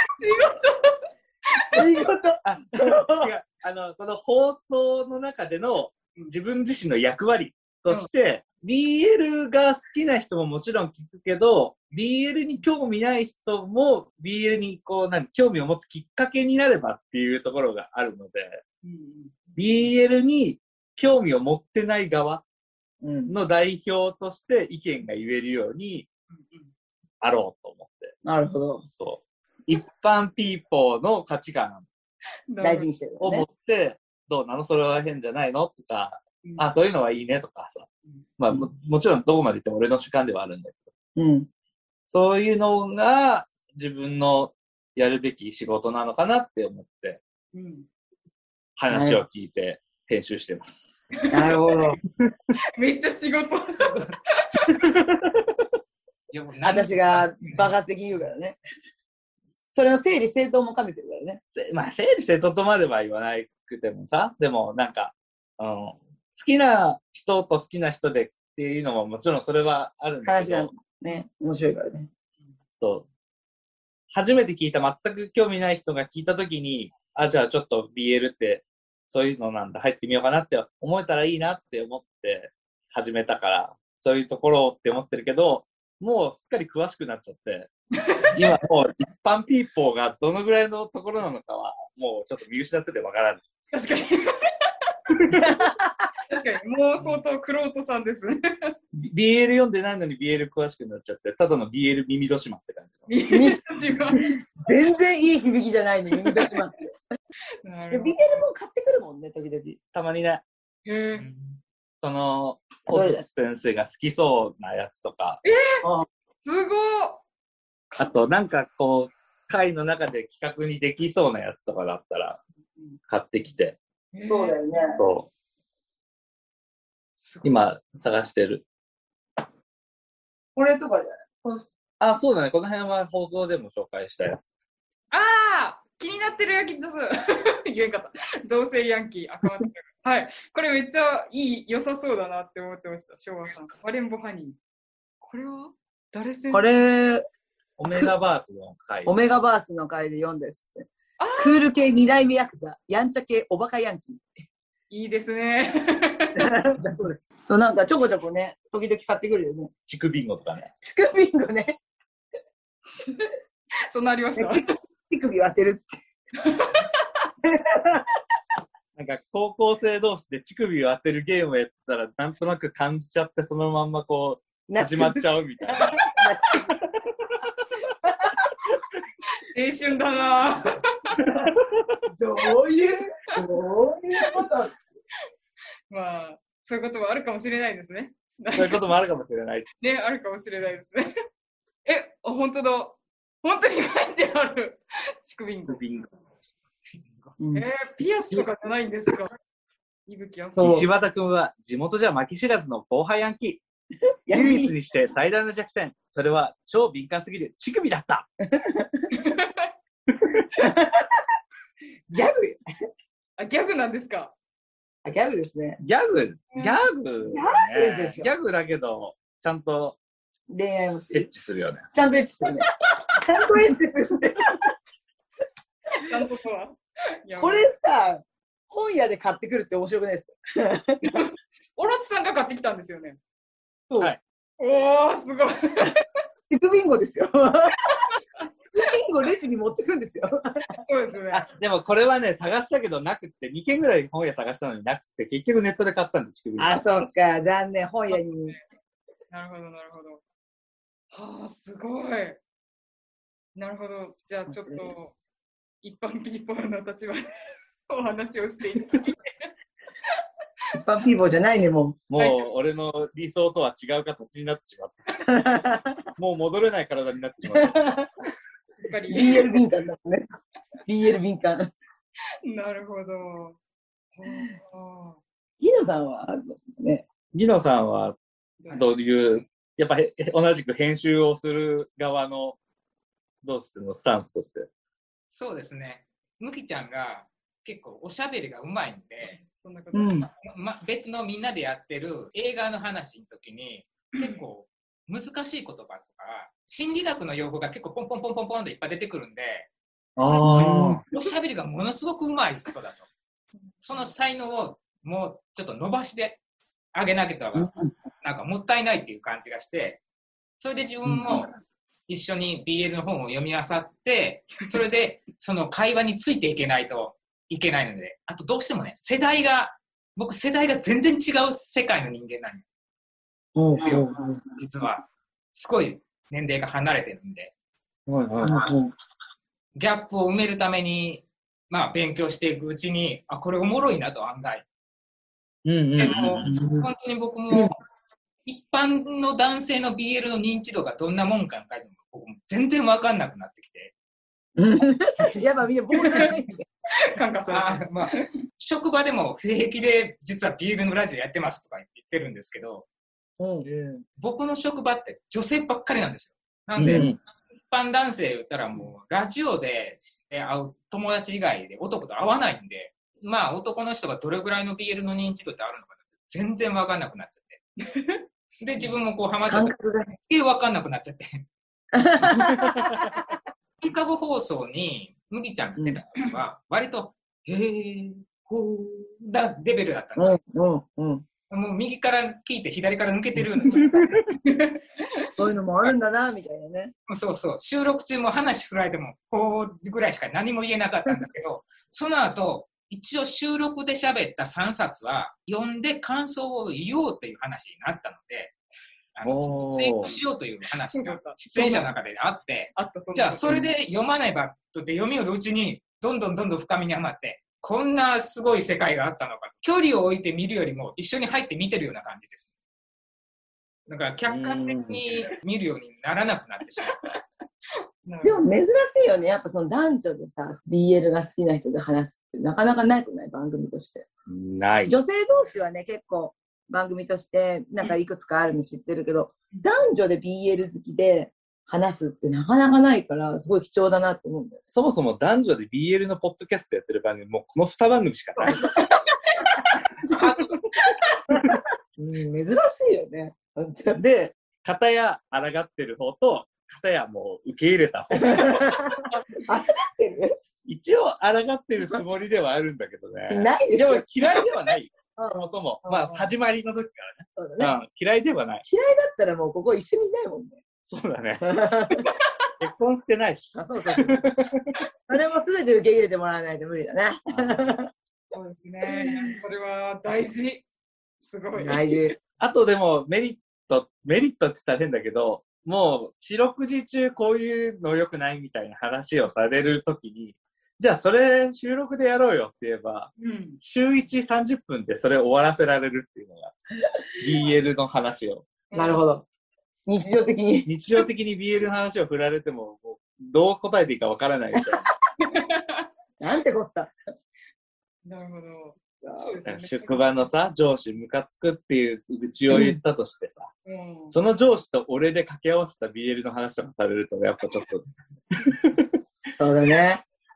仕事。あ 違うあの、この放送の中での自分自身の役割として、BL が好きな人ももちろん聞くけど、BL に興味ない人も、BL にこう、何、興味を持つきっかけになればっていうところがあるので、うん。 BL に興味を持ってない側うん。の代表として意見が言えるようにあろうと思って、なるほど。そう。一般ピーポーの価値観うん大事にしてるよを持ねっ。て、どうなのそれは変じゃないのとか、あ、そういうのはいいねとかさうん。まあも、もちろんどこまで言っても俺の主観ではあるんだけど、うん。そういうのが自分のやるべき仕事なのかなって思って、うん話を聞いて編集して ます。なるほど。めっちゃ仕事をした。 いやもう何私がバカ的に言うからね。それの整理整頓も兼ねてるからね。せまあ、整理整頓とまでは言わなくてもさ、でもなんか、うん、好きな人と好きな人でっていうのももちろんそれはあるんだけ話がど、ね、面白いからね。そう。初めて聞いた全く興味ない人が聞いたときに、あ、じゃあちょっと BL ってそういうのなんだ、入ってみようかなって思えたらいいなって思って始めたから、そういうところって思ってるけど、もうすっかり詳しくなっちゃって、今もう一般ピーポーがどのぐらいのところなのかは、もうちょっと見失っててわからない。確かに。 確かに。もう相当クロートさんですね。 BL 読んでないのに BL 詳しくなっちゃって、ただの BL 耳戸島って感じ。みたちが。全然いい響きじゃないのに、見てしまって。なでるほ BL ど。も買ってくるもんね、時々。たまにね、へうーんその、ど小れ津先生が好きそうなやつとか、すごあと、なんかこう、会の中で企画にできそうなやつとかだったら、買ってきて、い。そうだよ。よね。そすう、ごい。今探してる。これとかじゃないあ、そうだね、この辺は放送でも紹介したやつ。ああ気になってるヤンキーです。 言えんかった。同性ヤンキー、赤松。はい。これめっちゃいい、良さそうだなって思ってました、昭和さん。ワレンボハニー。これは誰先生これ、オメガバースの会。オメガバースの回で読んだやつですねあー。クール系二代目ヤクザ、やんちゃ系おバカヤンキー。いいですね。 そうです。そう、なんかちょこちょこね、時々買ってくるよね。地区ビンゴとかね。乳首をね、そんなありました。乳首を当てるって。なんか高校生同士で乳首を当てるゲームをやってたら、なんとなく感じちゃって、そのまんまこう、始まっちゃうみたいな。青春だなぁ。 どういう、どういうことまあ、そういうこともあるかもしれないですね。そういうこともあるかもしれない。ね、あるかもしれないですね。 え、あ本当だ。本当に書いてある。乳首に地。区ビンゴ。えー、ピアスとかじゃないんですかいぶきあそう石畑君は地元じゃ負け知らずの後輩ヤンキー。ヤン唯キ一ー、にして最大の弱点。それは超敏感すぎる乳首だった。ギャグあ、ギャグなんですかあ、ギャグですね。ギャグ、うギんャグ、ね、ギャグでしょギャグだけど、ちゃんと恋愛もしてエッる。チするよね。ちゃんとエッチす るね。ちゃんとエッチするね。ちゃんととは。いやこれさ、本屋で買ってくるって面白くないですかオロチさんが買ってきたんですよね。そうはいおー、すごい。チクビンゴですよ。チクビンゴレジに持ってくんですよ。そうですねあ。でもこれはね、探したけどなくて、2軒ぐらい本屋探したのになくて、結局ネットで買ったんで、乳首。あ、そうか、残念、本屋に。なるほど、なるほど。はあ、すごい。なるほど。じゃあ、ちょっと、一般ピーポーの立場で お話をしていただき一般ピーボーじゃないね、ももはいう俺の理想とは違う形になってしまった。う。 もう戻れない体になってしま った。しっかり。 BL 敏感だもんね。BL 敏感。なるほど。はあギノさんはあるのね。ギノさんはどういう、やっぱへ同じく編集をする側の、どうしてのスタンスとして。そうですね。むきちゃんが結構おしゃべりがうまいんで、そんなこと。うん。ま、別のみんなでやってる映画の話の時に結構難しい言葉とか、心理学の用語が結構ポンポンポンポンポンっていっぱい出てくるんで、あおしゃべりがものすごくうまい人だと。その才能をもうちょっと伸ばしてあげなければ、なんかもったいないっていう感じがして、それで自分も一緒に BL の本を読み漁って、それでその会話についていけないといけないので、あとどうしてもね、世代が、僕世代が全然違う世界の人間なんで、もう、もう、もう実は。すごい年齢が離れてるんで。あ。はいはいもギャップを埋めるために、まあ、勉強していくうちに、あ、これおもろいなと、案外。うんうんでうもん。本当に僕も、一般の男性の BL の認知度がどんなもんか書いても、僕も全然わかんなくなってきて、う。やばい、みんなボールがない。感化されあーまあ、職場でも平気で、実は BL のラジオやってますとか言ってるんですけど、うん。僕の職場って女性ばっかりなんですよ。ななんで、一般男性言ったらもう、ラジオで会う友達以外で男と会わないんで、まあ男の人がどれぐらいの BL の認知度ってあるのかなって全然わかんなくなっちゃって。 で、自分もこうハマっちゃっ感て、覚がね。余計わかんなくなっちゃって。放課後放送に麦ちゃんが出た時は、割と、へー、ほー、だ、レベルだったんですよ。うん、うん、うん。もう右から聞いて左から抜けてるような そういうのもあるんだな、みたいなね。そうそう、収録中も話振られても、ほうぐらいしか何も言えなかったんだけど、その後、一応収録で喋った3冊は、読んで感想を言おうという話になったので、あの、おーツイートしようという話が出演者の中であって、あった、そんなじゃあそれで読まないばとって読み寄るうちに、どんどんどんどん深みにはまって、こんなすごい世界があったのか。距離を置いて見るよりも、一緒に入って見てるような感じです。だから客観的に見るようにならなくなってしまう。なるでほも珍しいよね。やっぱその男女でさ、BL が好きな人で話すってなかなかないくない番組として。ない。女性同士はね、結構番組としてなんかいくつかあるの知ってるけど、男女で BL 好きで話すってなかなかないから、すごい貴重だなって思うんだよ。そもそも男女で BL のポッドキャストやってる番組、もうこの2番組しかない。うん、珍しいよね。本当に で、片や抗ってる方と、片やもう受け入れた方。合ってる一応抗ってるつもりではあるんだけどね。 ないでしょも嫌いではない。うんそもそも。うんまあ、始まりの時かそうだね。だらね。うん、嫌いではない。ったらもうここ一緒にいないもんね。そうだね。結婚してないし。あそうそう。それも全て受け入れてもらわないと無理だね。ど。そうですね。それは大事。すごい。大事。あとでもメリット、メリットって言ったら変だけど、もう四六時中こういうの良くないみたいな話をされるときに、じゃあそれ収録でやろうよって言えば、うん。週130分でそれを終わらせられるっていうのが、BL の話を。なるほど。日常的に。日常的に BL の話を振られても、もうどう答えていいかわからないみたいなんてこった。なるほど。そう な。ですね。職場のさ、上司ムカつくっていう愚痴を言ったとしてさ、うん。その上司と俺で掛け合わせた BL の話とかされると、やっぱちょっとそうだね。